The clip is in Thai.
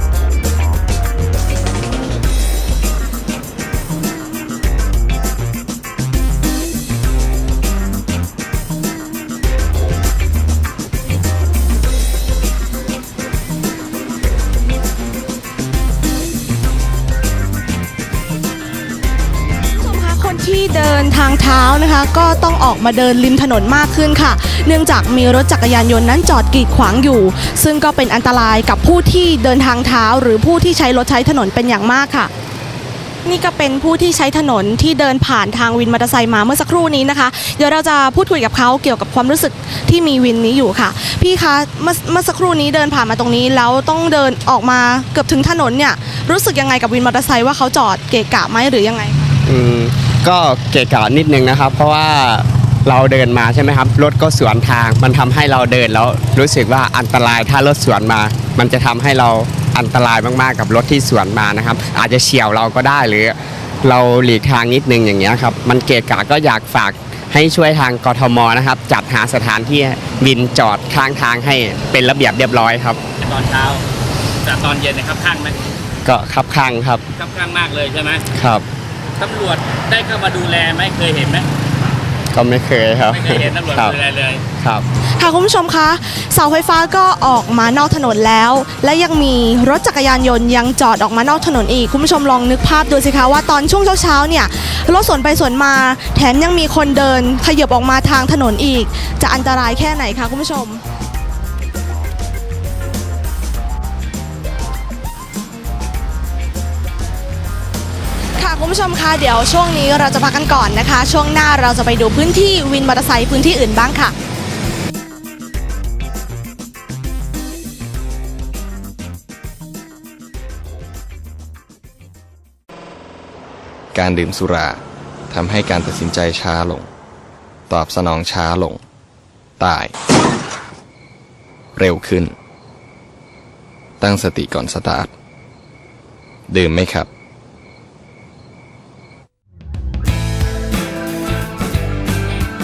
้านะคะ ก็ต้องออกมาเดินริมถนนมากขึ้นค่ะ เนื่องจากมีรถจักรยานยนต์นั้นจอดกีดขวางอยู่ ซึ่งก็เป็นอันตรายกับผู้ที่เดินทางเท้า หรือผู้ที่ใช้รถใช้ถนนเป็นอย่างมากค่ะนี่ก็เป็นผู้ที่ใช้ถนนที่เดินผ่านทางวินมอเตอร์ไซค์มาเมื่อสักครู่นี้นะคะ เดี๋ยวเราจะพูดคุยกับเขาเกี่ยวกับความรู้สึกที่มีวินนี้อยู่ค่ะ พี่คะเมื่อเมื่อสักครู่นี้เดินผ่านมาตรงนี้ แล้วต้องเดินออกมาเกือบถึงถนนเนี่ยรู้สึกยังไงกับวินมอเตอร์ไซค์ว่าเขาจอดเกะกะไหมหรือยังไงอืม ก็เกะกะนิดนึงนะครับ เพราะว่าเราเดินมาใช่ไหมครับ รถก็สวนทาง มันทำให้เราเดินแล้วรู้สึกว่าอันตรายถ้ารถสวนมา มันจะทำให้เราอันตรายมากๆกับรถที่สวนมานะครับ อาจจะเฉี่ยวเราก็ได้หรือ เราหลีกทางนิดนึงอย่างเงี้ยครับ มันเกะกะก็อยากฝากให้ช่วยทางกทมนะครับ จัดหาสถานที่บินจอดข้างทางให้เป็นระเบียบเรียบร้อยครับ ตอนเช้าแต่ตอนเย็นเนะครับข้างไหมก็คับข้างครับครับข้างมากเลยใช่ไหมครับ ตำรวจได้เข้ามาดูแลไหมเคยเห็นไหมก็ไม่เคยครับไม่เคยเห็นตำรวจครับดูแลเลยครับค่ะคุณผู้ชมคะเสาไฟฟ้าก็ออกมานอกถนนแล้ว และยังมีรถจักรยานยนต์ยังจอดออกมานอกถนนอีกคุณผู้ชมลองนึกภาพดูสิคะว่าตอนช่วงเช้าๆเนี่ยรถสวนไปสวนมา แถมยังมีคนเดินขยับออกมาทางถนนอีก จะอันตรายแค่ไหนคะคุณผู้ชม คุณผู้ชมคะเดี๋ยวช่วงนี้เราจะพักกันก่อนนะคะ ช่วงหน้าเราจะไปดูพื้นที่วินมอเตอร์ไซค์พื้นที่อื่นบ้างค่ะการดื่มสุราทำให้การตัดสินใจช้าลง ตอบสนองช้าลง ตาย เร็วขึ้น ตั้งสติก่อนสตาร์ท ดื่มไหมครับ